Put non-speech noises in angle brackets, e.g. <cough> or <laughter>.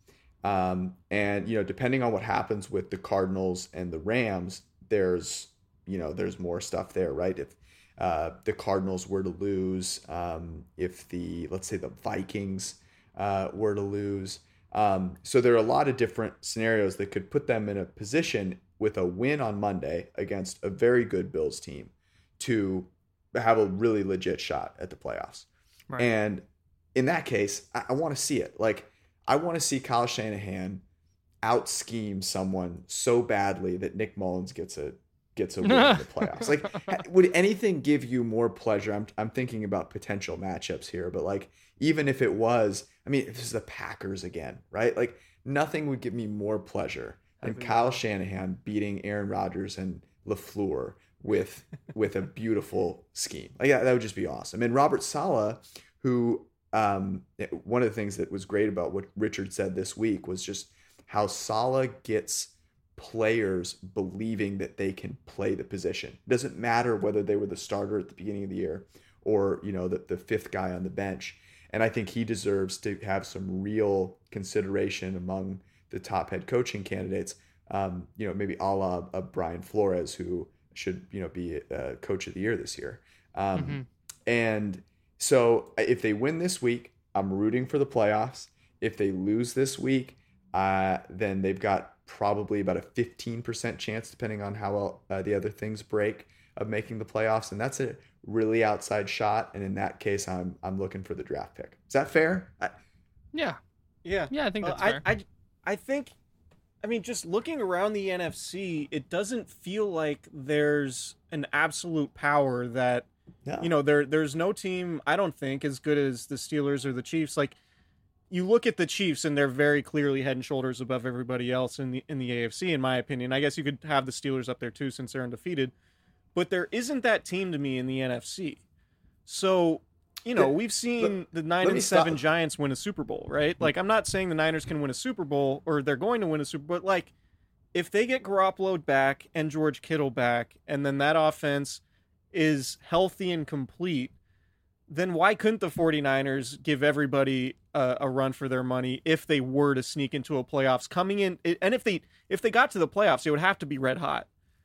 Um, and you know, depending on what happens with the Cardinals and the Rams, there's you know there's more stuff there, right? If uh, the Cardinals were to lose, um, if the let's say the Vikings uh, were to lose, um, so there are a lot of different scenarios that could put them in a position with a win on Monday against a very good Bills team to have a really legit shot at the playoffs. Right. And in that case, I, I want to see it. Like, I want to see Kyle Shanahan out scheme someone so badly that Nick Mullens gets a gets a win in the <laughs> playoffs. Like, would anything give you more pleasure? I'm I'm thinking about potential matchups here, but like, even if it was, I mean, if this is the Packers again, right? Like, nothing would give me more pleasure and Kyle Shanahan beating Aaron Rodgers and LaFleur with with a beautiful scheme. Like that, that would just be awesome. And Robert Saleh, who um, one of the things that was great about what Richard said this week was just how Saleh gets players believing that they can play the position. It doesn't matter whether they were the starter at the beginning of the year or you know the, the fifth guy on the bench. And I think he deserves to have some real consideration among the top head coaching candidates. Um, you know, maybe a la a Brian Flores, who should you know be a coach of the year this year. Um, mm-hmm. And so if they win this week, I'm rooting for the playoffs. If they lose this week, uh, then they've got probably about a 15% chance, depending on how well, uh, the other things break, of making the playoffs. And that's a really outside shot. And in that case, I'm I'm looking for the draft pick. Is that fair? I, yeah. Yeah. Yeah, I think that's uh, fair. I, I, I think, I mean, just looking around the NFC, it doesn't feel like there's an absolute power that, you know, there there's no team I don't think as good as the Steelers or the Chiefs. Like, you look at the Chiefs and they're very clearly head and shoulders above everybody else in the in the AFC, in my opinion. I guess you could have the Steelers up there too since they're undefeated, but there isn't that team to me in the NFC. So you know, we've seen the nine and seven stop. Giants win a Super Bowl, right? Like, I'm not saying the Niners can win a Super Bowl or they're going to win a Super Bowl, but like, if they get Garoppolo back and George Kittle back, and then that offense is healthy and complete, then why couldn't the 49ers give everybody a, a run for their money if they were to sneak into a playoffs coming in? And if they if they got to the playoffs, it would have to be red hot,